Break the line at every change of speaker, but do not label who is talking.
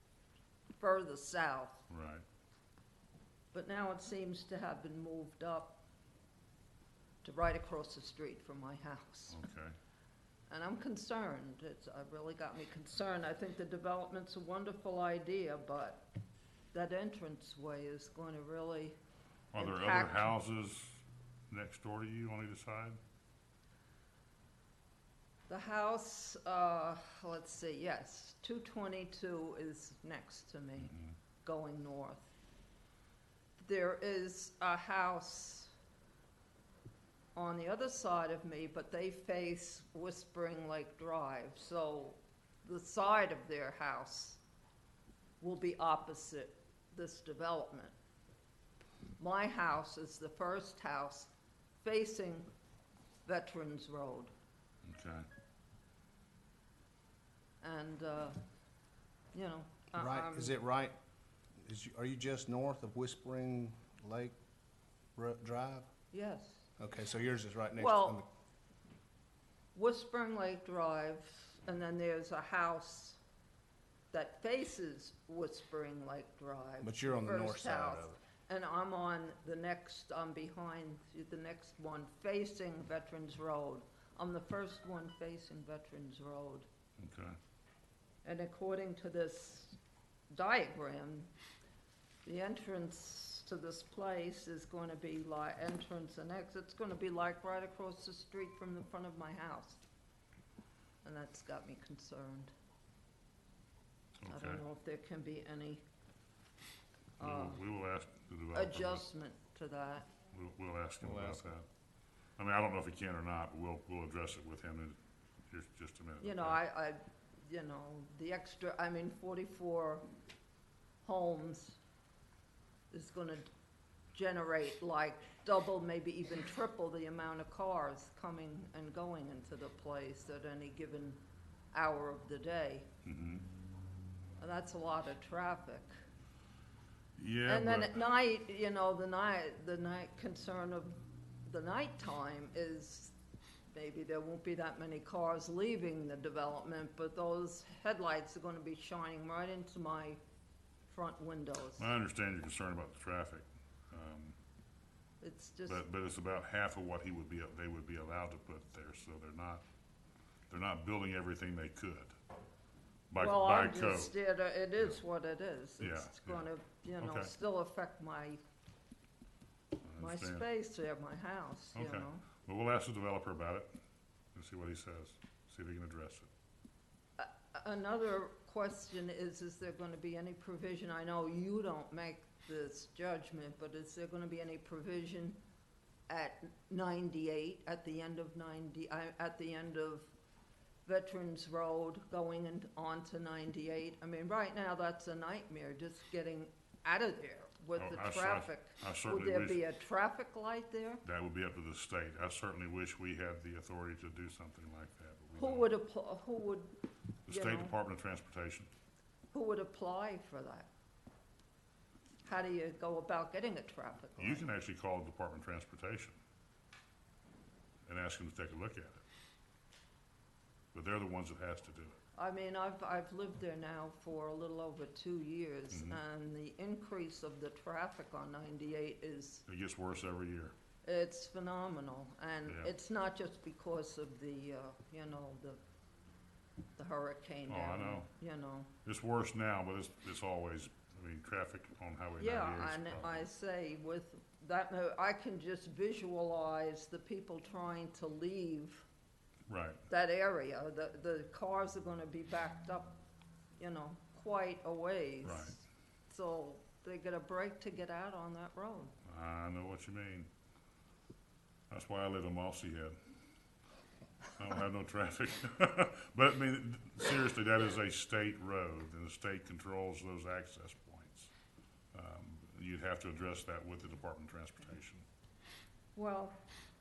further south.
right.
But now it seems to have been moved up to right across the street from my house.
Okay,
And I'm concerned, it's, it really got me concerned. I think the development's a wonderful idea, but that entranceway is going to really,
are there other
Impact.
houses next door to you on either side?
the house, uh, let's see, yes, two twenty-two is next to me,
Mhm.
going north. There is a house on the other side of me, but they face Whispering Lake Drive, so the side of their house will be opposite this development. My house is the first house facing Veterans Road.
Okay,
And, uh, you know. uh, um, I-
Right,
I'm-
is it right, is, you- are you just north of Whispering Lake Ro- Drive?
Yes.
Okay, so yours is right next to
Well,
the.
Whispering Lake Drive, and then there's a house that faces Whispering Lake Drive.
But you're on the
first
north side of
house, And I'm on the next, I'm behind the next one facing Veterans Road. I'm the first one facing Veterans Road.
okay.
And according to this diagram, the entrance to this place is going to be like, entrance and exit's going to be like right across the street from the front of my house. And that's got me concerned. I
Okay.
don't know if there can be any
We will-
uh,
We will ask the developer, but
adjustment to that.
we'll, we'll ask him
We'll
about
ask
that. I mean, I don't know if he can or not, but we'll, we'll address it with him in just, just a minute.
You know,
okay?
I, I, you know, the extra, I mean, forty-four homes is gonna generate like double, maybe even triple the amount of cars coming and going into the place at any given hour of the day.
Mhm.
And that's a lot of traffic.
Yeah,
And then
but,
at night, you know, the night, the night concern of the nighttime is maybe there won't be that many cars leaving the development, but those headlights are gonna be shining right into my front windows.
I understand your concern about the traffic, um,
It's just,
but, but it's about half of what he would be, they would be allowed to put there, so they're not, they're not building everything they could by,
well,
by
I'm
code.
just, it it is what it is.
Yeah,
It's
yeah.
gonna, you know,
Okay.
still affect my,
I
my
understand.
space there, my house, you
Okay.
know?
But we'll ask the developer about it and see what he says, see if he can address it.
Another question is, is there gonna be any provision, I know you don't make this judgment, but is there gonna be any provision at ninety-eight, at the end of ninety, I, at the end of Veterans Road going and on to ninety-eight? I mean, right now, that's a nightmare, just getting out of there with
Oh,
the
I cer-
traffic.
I
Would
certainly
there be
wish,
a traffic light there?
that would be up to the state. I certainly wish we had the authority to do something like that, but we
Who
don't.
would appl- who would,
The
you
State
know.
Department of Transportation.
who would apply for that? How do you go about getting a traffic light?
You can actually call the Department of Transportation and ask them to take a look at it. But they're the ones that has to do it.
I mean, I've, I've lived there now for a little over two years,
Mhm.
and the increase of the traffic on ninety-eight is,
It gets worse every year.
it's phenomenal. And
Yeah.
it's not just because of the, uh, you know, the, the hurricane
Oh, I
down,
know.
you know.
It's worse now, but it's, it's always, I mean, traffic on Highway
Yeah,
ninety-eight is
and
a problem.
I say with that, mo- I can just visualize the people trying to leave
Right,
that area. The, the cars are gonna be backed up, you know, quite a ways.
Right.
So they get a break to get out on that road.
I know what you mean. That's why I live in Mossy Head. I don't have no traffic. But I mean, seriously, that is a state road and the state controls those access points. Um, You'd have to address that with the Department of Transportation.
Well,